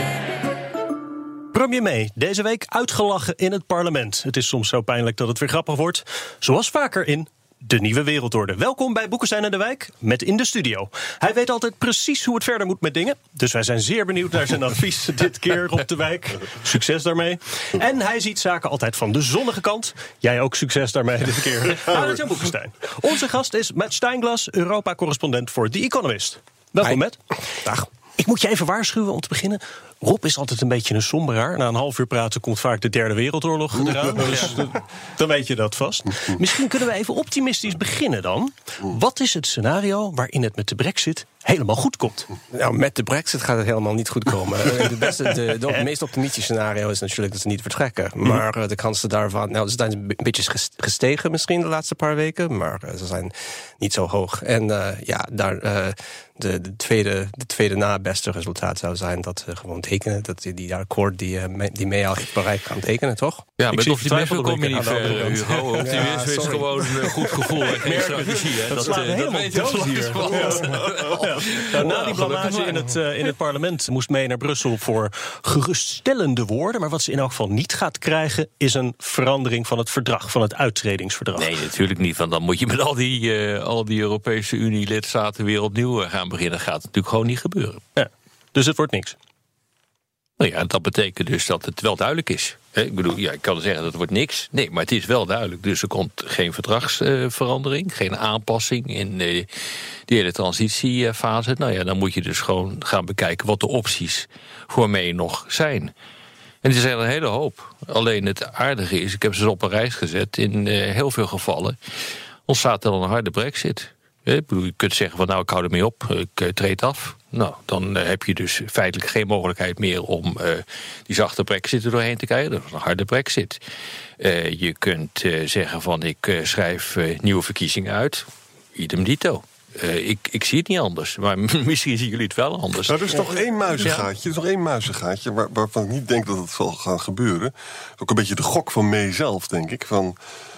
Premier May, deze week uitgelachen in het parlement. Het is soms zo pijnlijk dat het weer grappig wordt. Zoals vaker in de nieuwe wereldorde. Welkom bij Boekenstein en de Wijk met in de studio. Hij weet altijd precies hoe het verder moet met dingen. Dus wij zijn zeer benieuwd naar zijn advies dit keer op de wijk. Succes daarmee. En hij ziet zaken altijd van de zonnige kant. Jij ook succes daarmee dit keer. Arend Jan Boekenstein. Onze gast is Matt Steinglas, Europa-correspondent voor The Economist. Welkom, Matt. Dag. Ik moet je even waarschuwen om te beginnen. Rob is altijd een beetje een somberaar. Na een half uur praten komt vaak de derde wereldoorlog eraan. Dus dan weet je dat vast. Misschien kunnen we even optimistisch beginnen dan. Wat is het scenario waarin het met de brexit helemaal goed komt? Nou, met de brexit gaat het helemaal niet goed komen. Eh, de, beste, de, de meest optimistische scenario is natuurlijk dat ze niet vertrekken. Maar eh, de kansen daarvan, nou, ze zijn een beetje gestegen misschien de laatste paar weken. Maar eh, ze zijn niet zo hoog. En ja, daar, de, de, tweede, de tweede na beste resultaat zou zijn dat ze gewoon tekenen. Dat die, die akkoord die, die mee al heeft bereikt gaan tekenen, toch? Ja, Ik met zie optimisme vertwijfelde kom je niet blikken aan de ver, andere kant. Hugo. Optimisme Ja, is gewoon een goed gevoel en geen strategie. hè. Dat slaat eh, helemaal weten we dood slag hier. Nou, na die blamage in het, eh, in het parlement moest mee naar Brussel voor geruststellende woorden. Maar wat ze in elk geval niet gaat krijgen, is een verandering van het verdrag, van het uittredingsverdrag. Nee, natuurlijk niet. Want dan moet je met al die, eh, al die Europese Unie-lidstaten weer opnieuw eh, gaan beginnen. Dat gaat natuurlijk gewoon niet gebeuren. Ja. Dus het wordt niks. Nou ja, dat betekent dus dat het wel duidelijk is. Ik bedoel, ja, ik kan zeggen dat wordt niks. Nee, maar het is wel duidelijk. Dus er komt geen verdragsverandering, geen aanpassing in eh, die hele transitiefase. Nou ja, dan moet je dus gewoon gaan bekijken wat de opties voor mij nog zijn. En het is een hele hoop. Alleen het aardige is, ik heb ze op een reis gezet. In eh, heel veel gevallen ontstaat er een harde brexit. Je kunt zeggen van nou ik hou ermee op, ik eh, treed af. Nou, dan eh, heb je dus feitelijk geen mogelijkheid meer om eh, die zachte brexit er doorheen te krijgen. Dat is een harde brexit. Eh, je kunt eh, zeggen van ik eh, schrijf eh, nieuwe verkiezingen uit. Idem dito. Eh, ik, ik zie het niet anders, maar misschien zien jullie het wel anders. Nou, er is toch één muizengaatje, er is nog één muizengaatje waar, waarvan ik niet denk dat het zal gaan gebeuren. Ook een beetje de gok van May zelf, denk ik. Van,